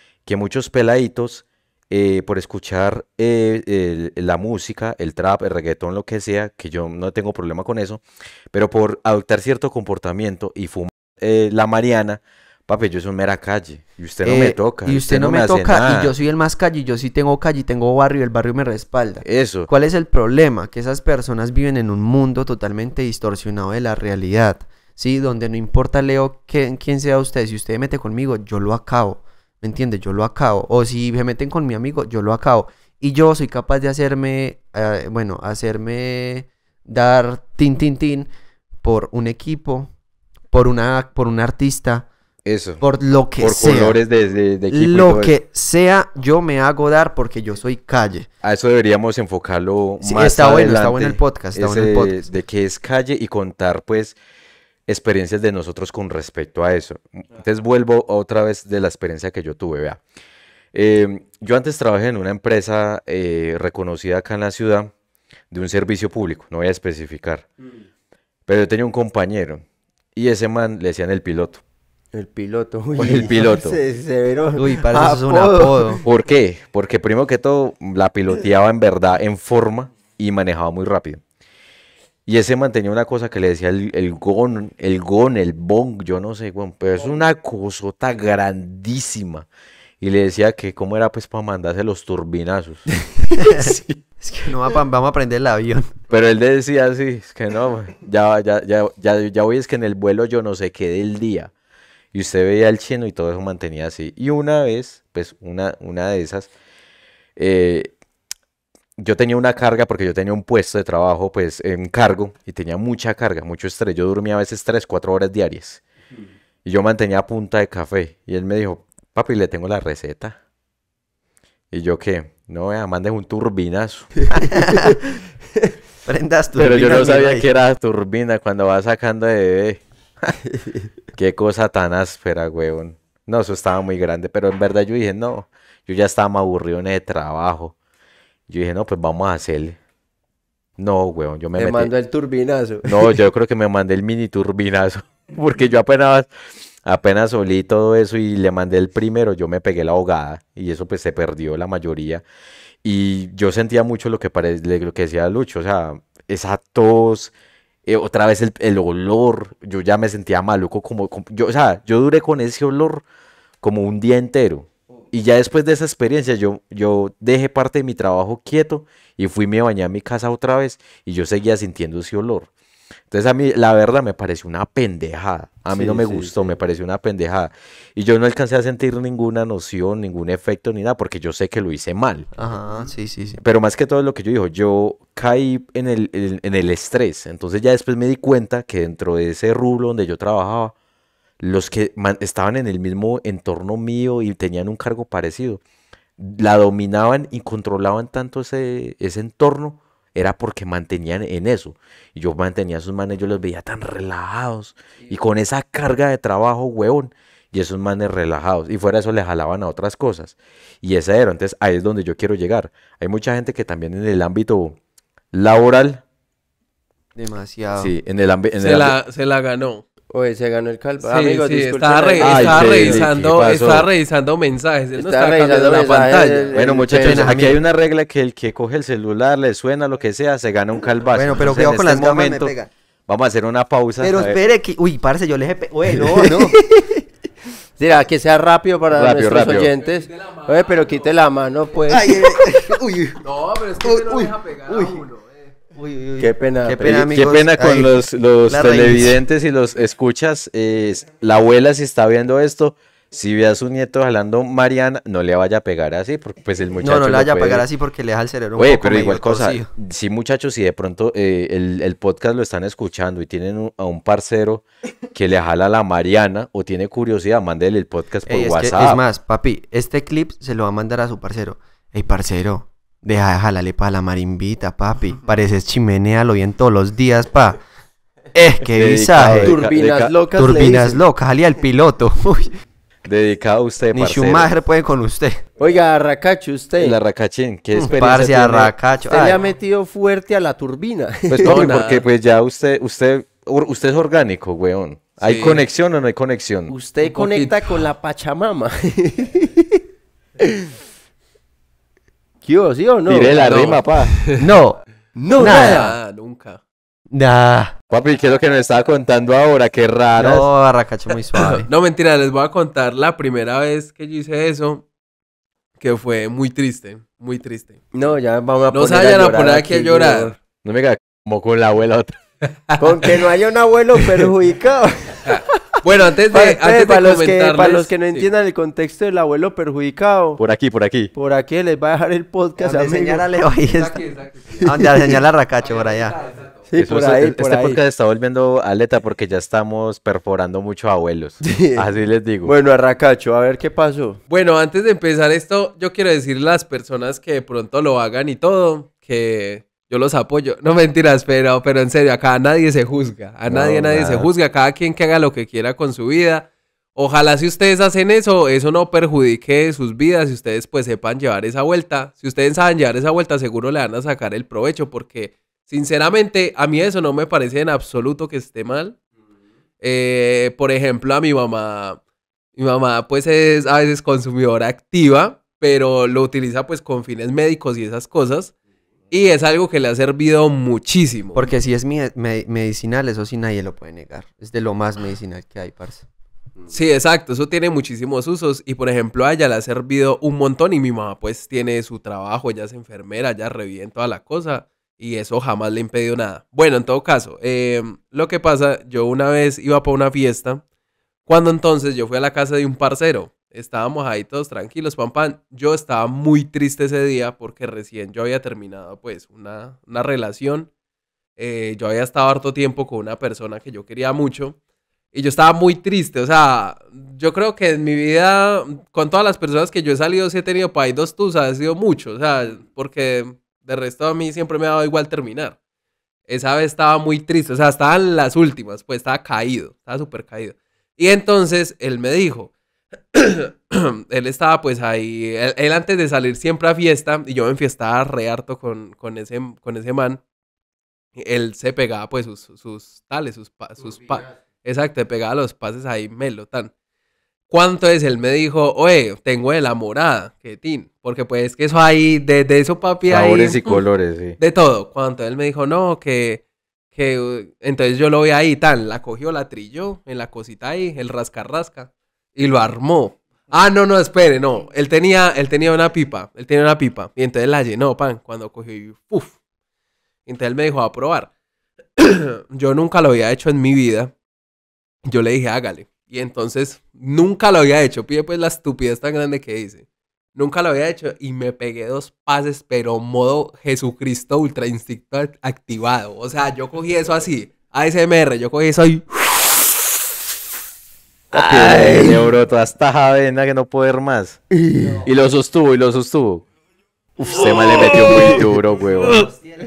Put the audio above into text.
que muchos peladitos, eh, por escuchar eh, la música, el trap, el reggaetón, lo que sea, que yo no tengo problema con eso, pero por adoptar cierto comportamiento y fumar eh, la mariana, papi, yo soy un mera calle. Y usted no me Eh, toca. Y usted no me toca. nada. Y yo soy el más calle. y Yo sí tengo calle y tengo barrio. Y el barrio me respalda. Eso. ¿Cuál es el problema? Que esas personas viven en un mundo totalmente distorsionado de la realidad. ¿Sí? Donde no importa, Leo, que- quién sea usted. Si usted mete conmigo, yo lo acabo. ¿Me entiende? Yo lo acabo. O si se meten con mi amigo, yo lo acabo. Y yo soy capaz de hacerme, eh, bueno, hacerme dar tin, tin, tin por un equipo, por una, por un artista, Eso. por lo que Por sea. colores de, de- de equipo y Lo eso. que sea, yo me hago dar porque yo soy calle. A eso deberíamos enfocarlo Sí, más está bueno, está adelante, bueno el podcast, está bueno el podcast. De que es calle y contar, pues, experiencias de nosotros con respecto a eso. Entonces vuelvo otra vez de la experiencia que yo tuve, vea. Eh, yo antes trabajé en una empresa eh, reconocida acá en la ciudad de un servicio público, no voy a especificar. Pero yo tenía un compañero y ese man le decían el piloto. El piloto. El piloto. Se, severo Uy, parece eso es un apodo. ¿Por qué? Porque primero que todo la piloteaba en verdad en forma y manejaba muy rápido. Y ese mantenía una cosa que le decía el, el gon, el gon, el bong, yo no sé, weón, pero es una cosota grandísima. Y le decía que cómo era pues para mandarse los turbinazos. Sí. Es que no vamos a aprender el avión. Pero él le decía así, es que no, ya, ya, ya, ya, ya voy, es que en el vuelo yo no sé qué del día. Y usted veía el chino y todo eso mantenía así. Y una vez, pues una, una de esas, eh, yo tenía una carga porque yo tenía un puesto de trabajo, pues en cargo, y tenía mucha carga, mucho estrés. Yo dormía a veces 3, 4 horas diarias. Y yo mantenía punta de café. Y él me dijo, papi, le tengo la receta. Y yo, ¿qué? No, vea, mande un turbinazo. Prendas tu Pero yo no sabía que era turbina cuando va sacando de bebé. Qué cosa tan áspera, weón. No, eso estaba muy grande, pero en verdad yo dije, no, yo ya estaba más aburrido en el trabajo. Yo dije, no, pues vamos a hacerle. No, weón, yo me Me metí. mandó el turbinazo. No, yo creo que me mandé el mini turbinazo. Porque yo apenas, apenas olí todo eso y le mandé el primero, yo me pegué la ahogada. Y eso pues se perdió la mayoría. Y yo sentía mucho lo que, pare- lo que decía Lucho, o sea, esa tos, eh, otra vez el, el olor, yo ya me sentía maluco como, como- yo, o sea, yo duré con ese olor como un día entero. Y ya después de esa experiencia yo, yo dejé parte de mi trabajo quieto y fui me bañé a mi casa otra vez y yo seguía sintiendo ese olor. Entonces a mí la verdad me pareció una pendejada. A mí Sí, no me sí, gustó, sí. me pareció una pendejada. Y yo no alcancé a sentir ninguna noción, ningún efecto ni nada porque yo sé que lo hice mal. Ajá, sí, sí, sí. Pero más que todo lo que yo digo, yo caí en el, en, en el estrés. Entonces ya después me di cuenta que dentro de ese rubro donde yo trabajaba, los que estaban en el mismo entorno mío y tenían un cargo parecido, la dominaban y controlaban tanto ese, ese entorno, era porque mantenían en eso. Y yo mantenía a esos manes, yo los veía tan relajados y con esa carga de trabajo, huevón. Y esos manes relajados. Y fuera de eso le jalaban a otras cosas. Y ese era. Entonces ahí es donde yo quiero llegar. Hay mucha gente que también en el ámbito laboral, Demasiado. sí, en el, en Se el la, se la ganó. Oye, se ganó el calvo. Sí, Amigos, sí, estaba, re- ahí. Ay, estaba Kelly, ¿qué revisando, estaba revisando mensajes. Él no la revisando mensajes, pantalla. el- Bueno, muchachos, pena, aquí hay una regla que el que coge el celular, le suena lo que sea, se gana un calvazo. Bueno, pero cuidado con este las momento, pega. Vamos a hacer una pausa. Pero espere que... Uy, parce, yo le dije... pe- Uy, no, no. Mira, que sea rápido para Rápido, nuestros rápido. oyentes. Oye, pero quite la mano, pues. Ay, eh, uy, uy, No, pero es que Uy, usted no uy, deja pegar uy. a uno. Uy, uy, uy. Qué pena. Qué pena, Qué amigos. pena con Ay, los, los raíz. televidentes y los escuchas. eh, la abuela, si está viendo esto, si ve a su nieto jalando Mariana, no le vaya a pegar así, porque pues el muchacho. No, no le vaya a pegar así porque le deja el cerebro Oye, pero igual cosa, torcido. sí muchachos, si de pronto eh, el, el podcast lo están escuchando y tienen un- a un parcero que le jala la Mariana o tiene curiosidad, mándele el podcast por Ey, es, que- WhatsApp. es más, papi, este clip se lo va a mandar a su parcero. Ey, parcero, deja de jalarle pa' la marimbita, papi. Pareces chimenea, lo bien todos los días, pa. Eh, qué visaje. Turbinas locas. Turbinas locas, jalía el piloto. Uy, Dedicado a usted, ni parcero. Schumacher puede con usted. Oiga, Arracacho, usted. La racachín, ¿qué Mm, experiencia Parce, tiene? arracacho. Usted le ha metido fuerte a la turbina. Pues papi, porque pues ya usted, usted, usted es orgánico, weón. ¿Hay Sí. conexión o no hay conexión? Usted Un conecta con la Pachamama. ¿Qué hubo, sí o no? Tire la No. rima, pa. No, No, Nada. nada. Nada, nunca. nah. Papi, ¿qué es lo que nos estaba contando ahora? Qué raras. No, barracacho muy suave. No, mentira, les voy a contar la primera vez que yo hice eso, que fue muy triste, muy triste. No, ya vamos a No se poner vayan a llorar poner aquí a llorar. No me diga como con la abuela otra. Con que no haya un abuelo perjudicado. Bueno, antes de, para, antes de para los que, para los que no sí. entiendan el contexto del abuelo perjudicado, Por aquí, por aquí. por aquí les va a dejar el podcast. Donde amigo. señala Leo, ahí Está está. aquí, está aquí. Donde señala Racacho, por allá. Sí, Eso por ahí, este por ahí. podcast está volviendo aleta porque ya estamos perforando mucho abuelos. Sí. Así les digo. Bueno, Arracacho, a ver qué pasó. Bueno, antes de empezar esto, yo quiero decirle a las personas que de pronto lo hagan y todo, que yo los apoyo. No mentiras, pero, pero en serio, acá nadie se juzga. A No, nadie, nadie se juzga. Cada quien que haga lo que quiera con su vida. Ojalá si ustedes hacen eso, eso no perjudique sus vidas y ustedes pues sepan llevar esa vuelta. Si ustedes saben llevar esa vuelta, seguro le van a sacar el provecho porque sinceramente a mí eso no me parece en absoluto que esté mal. Eh, por ejemplo, a mi mamá, mi mamá pues es a veces consumidora activa, pero lo utiliza pues con fines médicos y esas cosas. Y es algo que le ha servido muchísimo. Porque si es me- me- medicinal, eso sí nadie lo puede negar. Es de lo más medicinal que hay, parce. Sí, exacto, eso tiene muchísimos usos y por ejemplo a ella le ha servido un montón y mi mamá pues tiene su trabajo, ella es enfermera, ya revive en toda la cosa y eso jamás le ha impedido nada. Bueno, en todo caso, eh, lo que pasa, yo una vez iba para una fiesta, cuando entonces yo fui a la casa de un parcero, estábamos ahí todos tranquilos, pam, pam, yo estaba muy triste ese día porque recién yo había terminado pues una, una relación, Eh, yo había estado harto tiempo con una persona que yo quería mucho. Y yo estaba muy triste, o sea, yo creo que en mi vida, con todas las personas que yo he salido, si he tenido para ahí dos tusas, ha sido mucho, o sea, porque de resto a mí siempre me ha dado igual terminar. Esa vez estaba muy triste, o sea, estaba en las últimas, pues estaba caído, estaba súper caído. Y entonces él me dijo, él estaba pues ahí, él, él antes de salir siempre a fiesta, y yo me enfiestaba re harto con, con, ese, con ese man, él se pegaba pues sus, sus tales, sus, pa- sus pa- Exacto, pegaba los pases ahí, melo, tan. ¿Cuánto es? Él me dijo, oye, tengo de la morada, que tin. Porque pues que eso ahí, de, de eso papi ahí. Sabores y colores, sí. De todo. Cuánto él me dijo, no, que, que, entonces yo lo vi ahí, tan, la cogió, la trilló, en la cosita ahí, el rasca rasca, y lo armó. Ah, no, no, espere, no. Él tenía, él tenía una pipa, él tenía una pipa, y entonces la llenó, pan, cuando cogió y. Entonces él me dijo, a probar. yo nunca lo había hecho en mi vida. Yo le dije, hágale. Y entonces nunca lo había hecho. Pide pues la estupidez tan grande que hice. Nunca lo había hecho y me pegué dos pases, pero modo Jesucristo ultra instinto act- activado. O sea, yo cogí eso así, ASMR, yo cogí eso ahí. Papi, le brotó hasta javena que no poder más. Y lo sostuvo, y lo sostuvo. Uf, se me le metió muy duro, huevón.